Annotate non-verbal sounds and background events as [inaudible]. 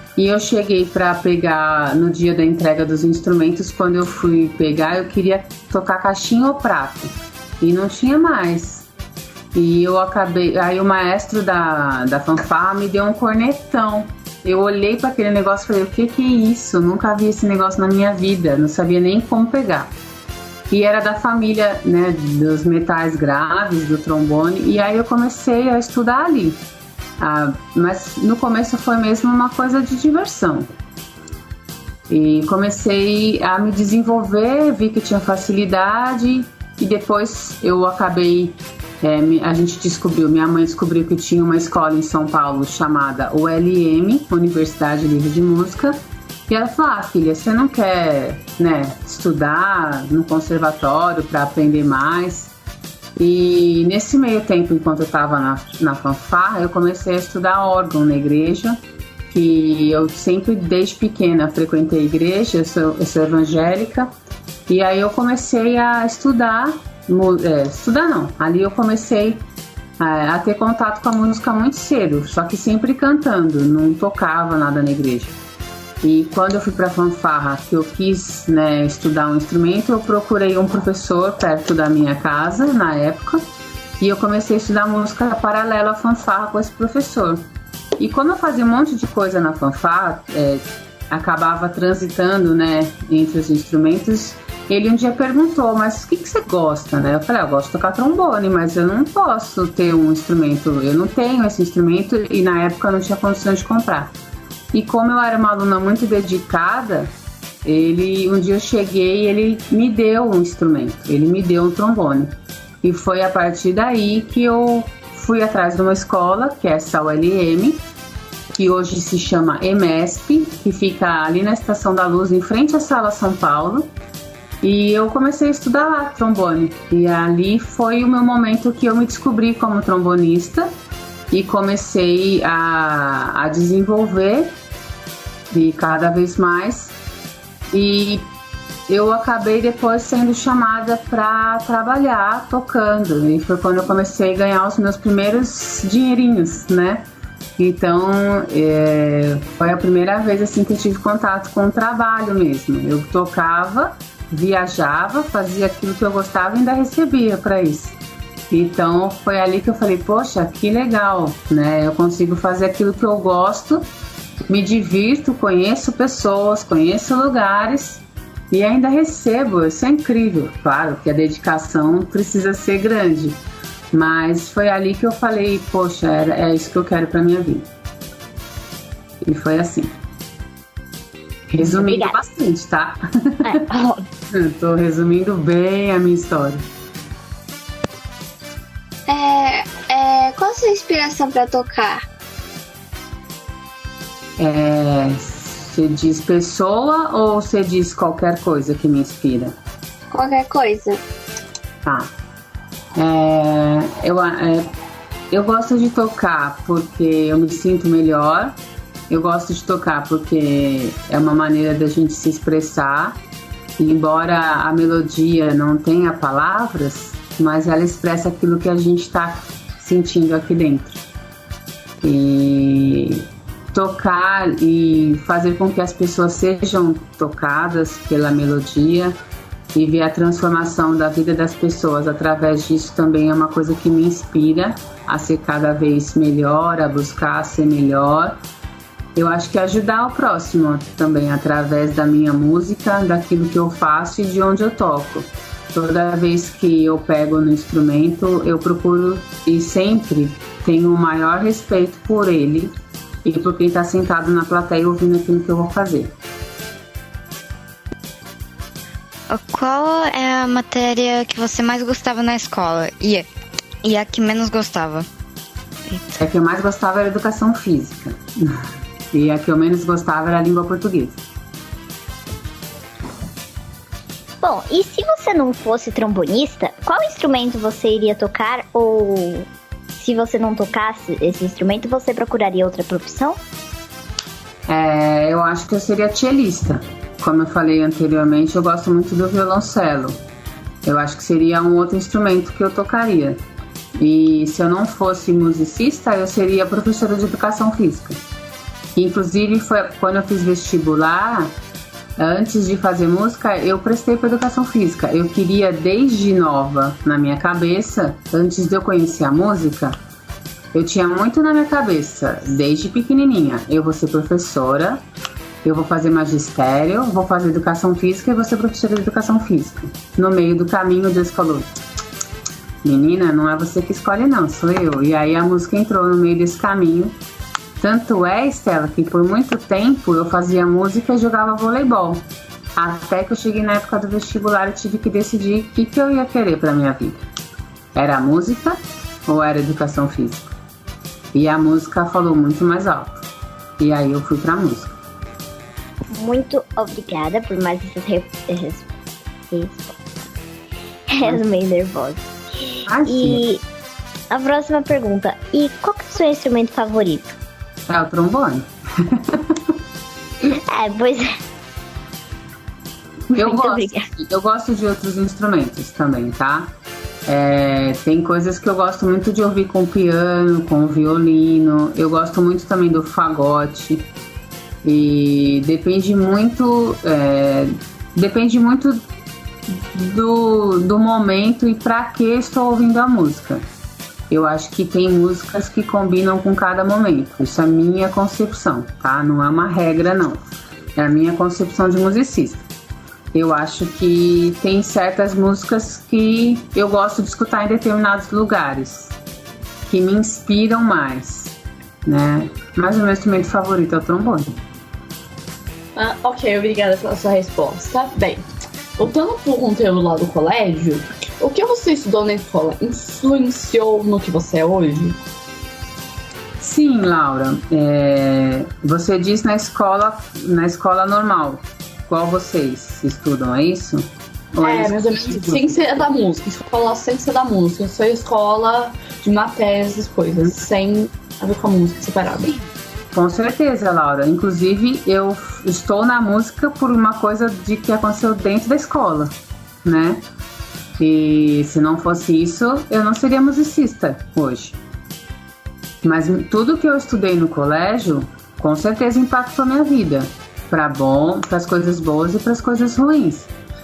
E eu cheguei para pegar no dia da entrega dos instrumentos. Quando eu fui pegar, eu queria tocar caixinha ou prato e não tinha mais. E eu acabei. Aí o maestro da, da fanfarra me deu um cornetão. Eu olhei para aquele negócio e falei: o que, que é isso? Nunca vi esse negócio na minha vida, não sabia nem como pegar. E era da família né, dos metais graves, do trombone, e aí eu comecei a estudar ali. Ah, mas no começo foi mesmo uma coisa de diversão. E comecei a me desenvolver, vi que tinha facilidade e depois eu acabei. É, a gente descobriu, minha mãe descobriu que tinha uma escola em São Paulo chamada ULM, Universidade Livre de Música, e ela falou: ah, filha, você não quer né, estudar no conservatório para aprender mais? E nesse meio tempo, enquanto eu estava na, na fanfarra, eu comecei a estudar órgão na igreja, que eu sempre, desde pequena, frequentei a igreja, eu sou, eu sou evangélica, e aí eu comecei a estudar, é, estudar não, ali eu comecei a, é, a ter contato com a música muito cedo, só que sempre cantando, não tocava nada na igreja. E quando eu fui para fanfarra, que eu quis né, estudar um instrumento, eu procurei um professor perto da minha casa na época e eu comecei a estudar música paralela à fanfarra com esse professor. E como eu fazia um monte de coisa na fanfarra, é, acabava transitando né, entre os instrumentos, ele um dia perguntou, mas o que, que você gosta, né? Eu falei, ah, eu gosto de tocar trombone, mas eu não posso ter um instrumento, eu não tenho esse instrumento e na época eu não tinha condições de comprar. E como eu era uma aluna muito dedicada, ele um dia eu cheguei ele me deu um instrumento, ele me deu um trombone. E foi a partir daí que eu fui atrás de uma escola, que é essa ULM, que hoje se chama EMESP, que fica ali na Estação da Luz, em frente à Sala São Paulo. E eu comecei a estudar lá trombone. E ali foi o meu momento que eu me descobri como trombonista e comecei a, a desenvolver e cada vez mais. E eu acabei depois sendo chamada para trabalhar tocando. E foi quando eu comecei a ganhar os meus primeiros dinheirinhos, né? Então, é, foi a primeira vez assim que eu tive contato com o trabalho mesmo. Eu tocava, viajava, fazia aquilo que eu gostava e ainda recebia para isso. Então, foi ali que eu falei, poxa, que legal, né? Eu consigo fazer aquilo que eu gosto me divirto, conheço pessoas, conheço lugares e ainda recebo. Isso é incrível. Claro que a dedicação precisa ser grande, mas foi ali que eu falei: poxa, era, é isso que eu quero para minha vida. E foi assim. Resumindo Obrigada. bastante, tá? É, [laughs] Tô resumindo bem a minha história. É, é, qual a sua inspiração para tocar? É, você diz pessoa ou você diz qualquer coisa que me inspira? Qualquer coisa. Tá. É, eu, é, eu gosto de tocar porque eu me sinto melhor. Eu gosto de tocar porque é uma maneira da gente se expressar. Embora a melodia não tenha palavras, mas ela expressa aquilo que a gente está sentindo aqui dentro. E tocar e fazer com que as pessoas sejam tocadas pela melodia e ver a transformação da vida das pessoas através disso também é uma coisa que me inspira a ser cada vez melhor, a buscar ser melhor. Eu acho que ajudar o próximo também através da minha música, daquilo que eu faço e de onde eu toco. Toda vez que eu pego no instrumento, eu procuro e sempre tenho o maior respeito por ele e por quem está sentado na plateia ouvindo aquilo que eu vou fazer. Qual é a matéria que você mais gostava na escola? E, e a que menos gostava? A que eu mais gostava era educação física. [laughs] E a que eu menos gostava era a língua portuguesa. Bom, e se você não fosse trombonista, qual instrumento você iria tocar ou se você não tocasse esse instrumento, você procuraria outra profissão? É, eu acho que eu seria cellista. Como eu falei anteriormente, eu gosto muito do violoncelo. Eu acho que seria um outro instrumento que eu tocaria. E se eu não fosse musicista, eu seria professora de educação física. Inclusive, foi quando eu fiz vestibular, antes de fazer música, eu prestei para educação física. Eu queria desde nova na minha cabeça, antes de eu conhecer a música, eu tinha muito na minha cabeça, desde pequenininha, eu vou ser professora, eu vou fazer magistério, vou fazer educação física e vou ser professora de educação física. No meio do caminho, Deus falou: Menina, não é você que escolhe, não, sou eu. E aí a música entrou no meio desse caminho Tanto é, Estela, que por muito tempo eu fazia música e jogava voleibol. Até que eu cheguei na época do vestibular e tive que decidir o que, que eu ia querer para minha vida. Era música ou era educação física? E a música falou muito mais alto. E aí eu fui pra música. Muito obrigada por mais essas respostas. Eu meio nervosa. E a próxima pergunta. E qual que é o seu instrumento favorito? É o trombone. [laughs] é, pois é. Eu gosto, eu gosto de outros instrumentos também, tá? É, tem coisas que eu gosto muito de ouvir com piano, com violino. Eu gosto muito também do fagote. E depende muito. É, depende muito do, do momento e para que estou ouvindo a música. Eu acho que tem músicas que combinam com cada momento. Isso é minha concepção, tá? Não é uma regra, não. É a minha concepção de musicista. Eu acho que tem certas músicas que eu gosto de escutar em determinados lugares, que me inspiram mais, né? Mas o meu instrumento favorito é o trombone. Ah, ok, obrigada pela sua resposta. Bem, voltando pro conteúdo lá do colégio, o que você estudou na escola influenciou no que você é hoje? Sim, Laura. É, você diz na escola, na escola normal. Qual vocês estudam, é isso? Ou é, mais ou menos. Ciência da música. Escola ciência da música. Só escola de matérias, essas coisas. Sem a ver com a música separada. Com certeza, Laura. Inclusive, eu estou na música por uma coisa de que aconteceu dentro da escola, né? E se não fosse isso, eu não seria musicista hoje. Mas tudo que eu estudei no colégio, com certeza impactou minha vida, para bom, para as coisas boas e para as coisas ruins.